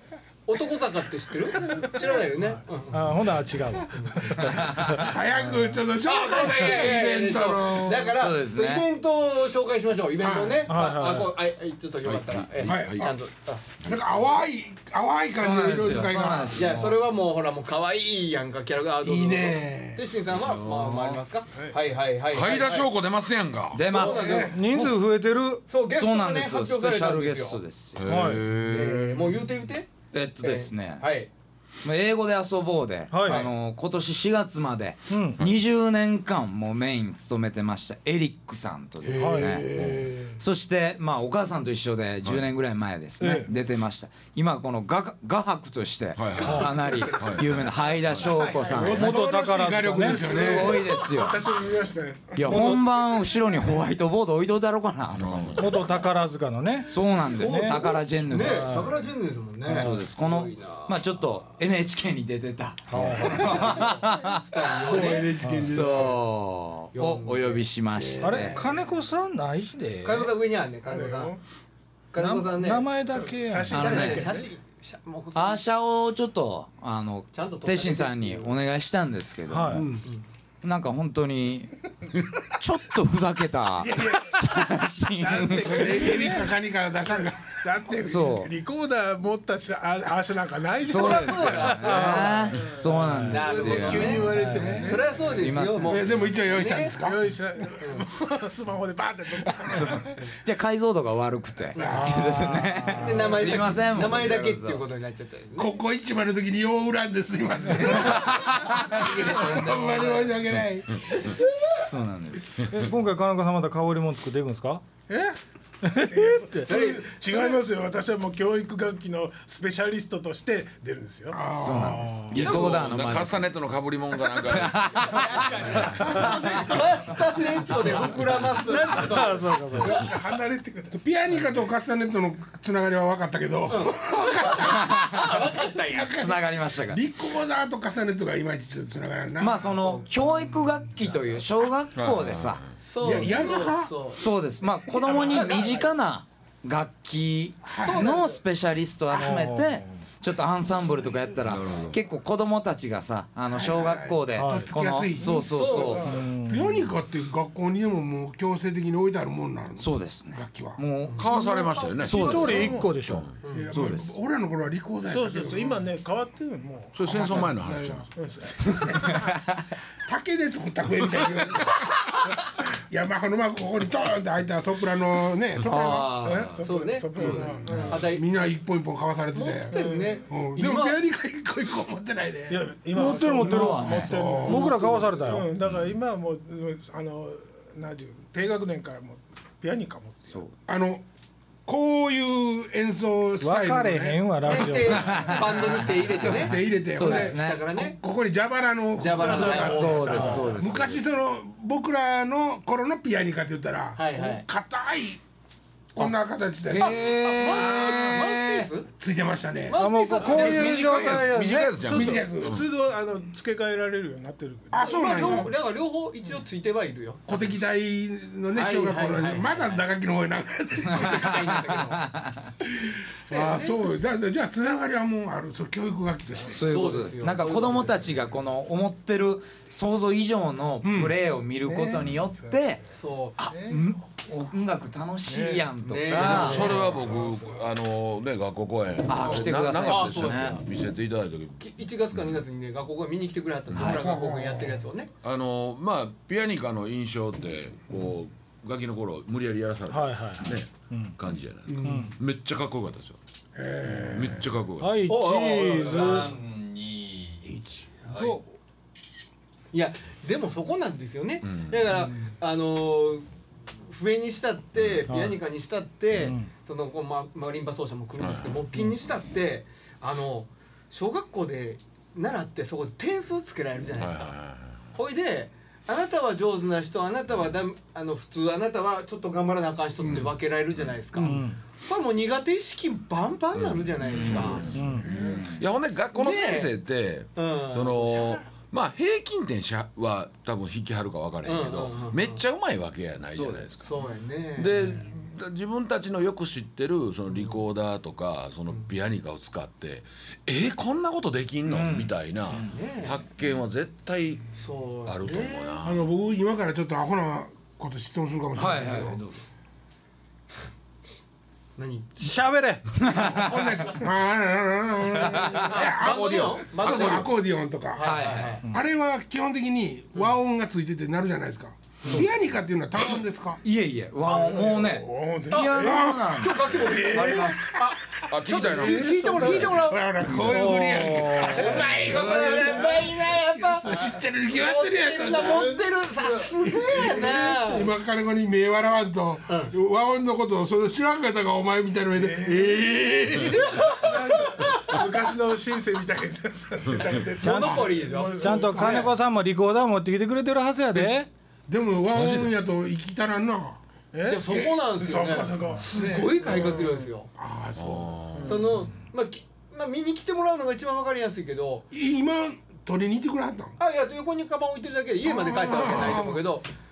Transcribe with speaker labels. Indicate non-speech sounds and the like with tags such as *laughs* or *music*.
Speaker 1: 男坂って知ってる知らないよねうん
Speaker 2: あほんなら違うわ
Speaker 3: *laughs* 早くちょっと紹介し
Speaker 1: いやいや
Speaker 3: てイベ
Speaker 1: いや
Speaker 3: ントの
Speaker 1: だから、
Speaker 4: そうですね
Speaker 1: イベントを紹介しましょうイベントをね、
Speaker 2: はい
Speaker 1: あこうあいちょっとよかったら、え
Speaker 3: はい
Speaker 1: ちゃんとあ
Speaker 3: なんか淡い淡い
Speaker 4: そうな
Speaker 3: 感
Speaker 4: ん
Speaker 3: じの
Speaker 4: です
Speaker 3: 色
Speaker 4: よ
Speaker 3: 使い
Speaker 4: そうなん
Speaker 3: が
Speaker 4: です
Speaker 1: じゃあ
Speaker 4: よ
Speaker 1: それはもうほらもう可愛いやんかキャラがあどうぞ
Speaker 3: いいね
Speaker 1: でしんさんはまあ回りますかはいはいはい
Speaker 5: 海田翔子出ますやんか
Speaker 4: 出ます
Speaker 2: 人数増えてる
Speaker 1: そうゲスト
Speaker 4: そう
Speaker 1: が
Speaker 4: なん
Speaker 1: ね
Speaker 4: ですよ
Speaker 1: 発
Speaker 4: ス
Speaker 1: 表
Speaker 4: ペシ
Speaker 1: され
Speaker 4: ャ
Speaker 1: たん
Speaker 4: ルゲ
Speaker 1: ですよ
Speaker 4: ストですよ
Speaker 2: はい
Speaker 1: えーもう言うて言うて
Speaker 4: えっとですね
Speaker 1: はい
Speaker 4: まあ英語で遊ぼうで、
Speaker 2: はい
Speaker 4: あの今年4月まで
Speaker 2: ん
Speaker 4: 20年間もうメイン務めてましたエリックさんとですね、そしてまあお母さんと一緒で10年ぐらい前ですね、
Speaker 2: ええ
Speaker 4: 出てました今この画画伯として
Speaker 5: はい
Speaker 4: かなり有名な灰田翔子さん、
Speaker 3: 元宝塚ね
Speaker 4: すごいですよ
Speaker 6: 私も見ましたね。
Speaker 4: いや本番後ろにホワイトボード置いといたろうかな
Speaker 2: 元宝塚のね
Speaker 4: そうなんです、宝ジェンヌ
Speaker 1: ね
Speaker 4: です、
Speaker 1: 桜ジェンヌですもんね
Speaker 4: そうですこの
Speaker 1: すごいな
Speaker 4: まあちょっと NHK に出てたそうをお呼びしまして
Speaker 2: あれ金子さんないで
Speaker 1: 金子さん上にあるね金子さん金子さんね
Speaker 2: 名前だけやん
Speaker 4: あのね
Speaker 1: 写真写もう
Speaker 4: アーシャをちょっとあの
Speaker 1: ちゃんと撮って
Speaker 4: 鉄心さんにお願いしたんですけど、
Speaker 2: はい
Speaker 4: なんか本当にちょっとふざけた写真
Speaker 6: だって
Speaker 3: エリカカニから出さんが
Speaker 6: だって
Speaker 4: そう
Speaker 6: リコーダー持ったしあ足なんかないじゃん
Speaker 4: そうですよねそうなんです
Speaker 1: なる
Speaker 4: よ
Speaker 1: ほど
Speaker 6: 急に言われてもね
Speaker 1: そりゃそうです
Speaker 4: すいませ
Speaker 1: よ
Speaker 4: ん
Speaker 1: もう
Speaker 3: えでも一応用意したんですか
Speaker 6: 用意したスマホでバーンって撮った
Speaker 4: じゃあ解像度が悪くて
Speaker 1: で名前だ
Speaker 4: すいません
Speaker 1: け名前だけっていうことになっちゃった *laughs* よね
Speaker 3: ここ一番の時によう恨んですいませんほんまに申し訳ない
Speaker 4: そうなんです
Speaker 2: え今回金子さんまた香りもん作っていくんですか
Speaker 6: それ違いますよ私はもう教育楽器のスペシャリストとして出るんですよ
Speaker 4: そうなんですリコーダーの
Speaker 5: カス
Speaker 4: 窓
Speaker 5: タネットのかぶりもんかなんか
Speaker 1: カスタネットで膨らますなんてこと
Speaker 2: あそうかそうか
Speaker 6: 離れてください
Speaker 3: ピアニカとカスタネットのつながりは分かったけど、
Speaker 4: つながりましたから
Speaker 3: リコーダーとカスタネットがいまいちちょっとつながらんな、
Speaker 4: まあその教育学期という小学校でさ
Speaker 1: そう
Speaker 3: いややる派
Speaker 1: そう
Speaker 4: そうですまあ子供に身近な楽器のスペシャリストを集めてちょっとアンサンブルとかやったら結構子供たちがさあの小学校で
Speaker 2: はい
Speaker 4: この
Speaker 3: つきやすい
Speaker 4: そうそうそう
Speaker 3: ピアニカって学校にでももう強制的に置いてあるもんなの
Speaker 4: そうですね
Speaker 3: 楽器は、
Speaker 4: もう
Speaker 5: 買わされましたよね
Speaker 4: そうです
Speaker 2: 一人一個でしょ
Speaker 3: いやそうです俺らの頃はリコーダーや
Speaker 6: そ
Speaker 3: っ
Speaker 6: う
Speaker 3: たけ
Speaker 6: そう
Speaker 3: ど
Speaker 6: そう今ね変わってるのも
Speaker 5: それ戦争前の話なんです
Speaker 6: ううん
Speaker 3: 竹で作った笛みたいな *laughs* 山マハのマークここにドーンって開いたソプラノねソプラ
Speaker 4: あ
Speaker 6: えそ
Speaker 1: そうね
Speaker 6: そこうん
Speaker 1: あだ
Speaker 3: ノ
Speaker 1: い
Speaker 3: みんな一本一本買わされてて
Speaker 1: ね
Speaker 3: うんでもピアニカ一個一個持ってないで
Speaker 6: いや今
Speaker 2: 持ってる持ってる
Speaker 4: 今はね
Speaker 6: 持ってる
Speaker 2: 僕ら買わされた
Speaker 6: う
Speaker 2: よ
Speaker 6: ん、だから今はもう、うんあの、なんていう、低学年からもう、ピアニカ持ってる。
Speaker 3: あのこういう演奏スタイ
Speaker 2: 分
Speaker 3: ル
Speaker 2: か
Speaker 3: の
Speaker 2: れ
Speaker 3: ね
Speaker 2: へんわラジオ
Speaker 1: でバンドに手入れてね
Speaker 3: 手入れて
Speaker 4: そうですね
Speaker 1: 下からね
Speaker 3: ここに蛇腹の
Speaker 1: 蛇腹のね
Speaker 3: そうそうそう
Speaker 4: そうですそうです
Speaker 3: 昔その僕らの頃のピアニカって言ったら、
Speaker 1: はいはい
Speaker 3: 硬いこんな形で
Speaker 1: マウ
Speaker 4: え
Speaker 1: スピース
Speaker 3: ついてましたね
Speaker 2: あもうこうこういう状態や
Speaker 5: 短い
Speaker 2: ね
Speaker 5: やつじゃん
Speaker 3: 短いやつ
Speaker 6: 普通は、あの、付け替えられるようになってるけど。
Speaker 3: あそう
Speaker 1: ま
Speaker 3: な
Speaker 1: あ
Speaker 3: ん
Speaker 1: 両
Speaker 3: や
Speaker 1: 方だから両方一応ついてはい *laughs* るよ
Speaker 3: 小敵大のね
Speaker 1: はい
Speaker 3: 小学校
Speaker 1: はいは
Speaker 3: の
Speaker 1: い
Speaker 3: まだ打楽器の方に流れてるああそうだじゃあつながりはもうあるそう教育楽器として
Speaker 4: そういうことですなんか子供たちがこの思ってる想像以上のプレーを見ることによって
Speaker 1: そう
Speaker 4: 音楽楽しいやんと
Speaker 1: ねね
Speaker 4: か
Speaker 5: それは僕あのね学校公演
Speaker 4: あー来てください
Speaker 5: な長くてですよ
Speaker 1: あー
Speaker 5: ね見せていただいた時
Speaker 1: き1月か2月にね学校が見に来てくれはったの僕らが学校がやってるやつをね
Speaker 5: あのまあピアニカの印象ってこうガキの頃無理やりやらされた、
Speaker 2: はいは
Speaker 5: ね、感じじゃないですか、めっちゃかっこよかったですよめっちゃかっこよかった、
Speaker 2: はいチーズ
Speaker 1: いやでもそこなんですよね、だから、あのー笛にしたってピアニカにしたって、そのこうママリンバ奏者も来るんですけど、木琴にしたってあの小学校で習ってそこで点数つけられるじゃないですか。
Speaker 5: はいはいはい
Speaker 1: ほいであなたは上手な人あなたはだあの普通あなたはちょっと頑張らなあかん人って分けられるじゃないですか、これもう苦手意識バンバンなるじゃないですか、
Speaker 5: いやほんで学校の先生って、
Speaker 1: うん
Speaker 5: そのまあ平均点しゃは多分引きはるか分からへんけど、
Speaker 1: うんうんうんうん
Speaker 5: めっちゃうまいわけやないじゃないですか。
Speaker 1: そうやね
Speaker 5: でだ自分たちのよく知ってるそのリコーダーとかそのピアニカを使って「えーこんなことできんの?」みたいな
Speaker 1: ね
Speaker 5: 発見は絶対
Speaker 1: そうやね
Speaker 5: あると思う
Speaker 3: あ
Speaker 5: な。
Speaker 3: の僕今からちょっとアホなこと質問するかもしれないけど、
Speaker 1: 何
Speaker 2: 喋れ
Speaker 3: こんなやつあーあーあーあー
Speaker 1: あアコーディオ
Speaker 3: あ
Speaker 1: ン
Speaker 3: ーそうそう
Speaker 1: バンドの
Speaker 3: アコーディオンとか、
Speaker 1: はいはいはい
Speaker 3: あれは基本的に和音がついててなるじゃないですか、ピアニカっていうのは単音ですか
Speaker 4: いえいえわもうねピアノなん
Speaker 1: 今日楽器持ってきて
Speaker 4: あります
Speaker 5: あ聞きたいな。
Speaker 1: 弾いてもらう弾いてもらう
Speaker 3: ほらほらこういうふうにやる
Speaker 1: うまいことやうまいなやっぱ持っ
Speaker 3: 知ってるに決まってるやつ
Speaker 1: てるな持ってるさすが *laughs* やな
Speaker 3: 今金子に目笑わんと、和音のことをその知らんかったがお前みたいな目で「ええー
Speaker 6: 昔のシンセみたいにさ、さってたけど
Speaker 2: ちゃん
Speaker 1: モノポリーでしょ
Speaker 2: ちゃんと金子さんもリコーダー持ってきてくれてるはずやで
Speaker 3: でも和音やと生きたらんな
Speaker 6: え
Speaker 1: じゃあそこなんですよね
Speaker 6: そこそこ。
Speaker 1: すごい開発量ですよ
Speaker 3: ああそ
Speaker 1: そのまあきまあ見に来てもらうのが一番わかりやすいけど
Speaker 3: う今取りに行ってくれはったん
Speaker 1: あいや横にカバン置いてるだけで家まで帰ったわけないと思うけど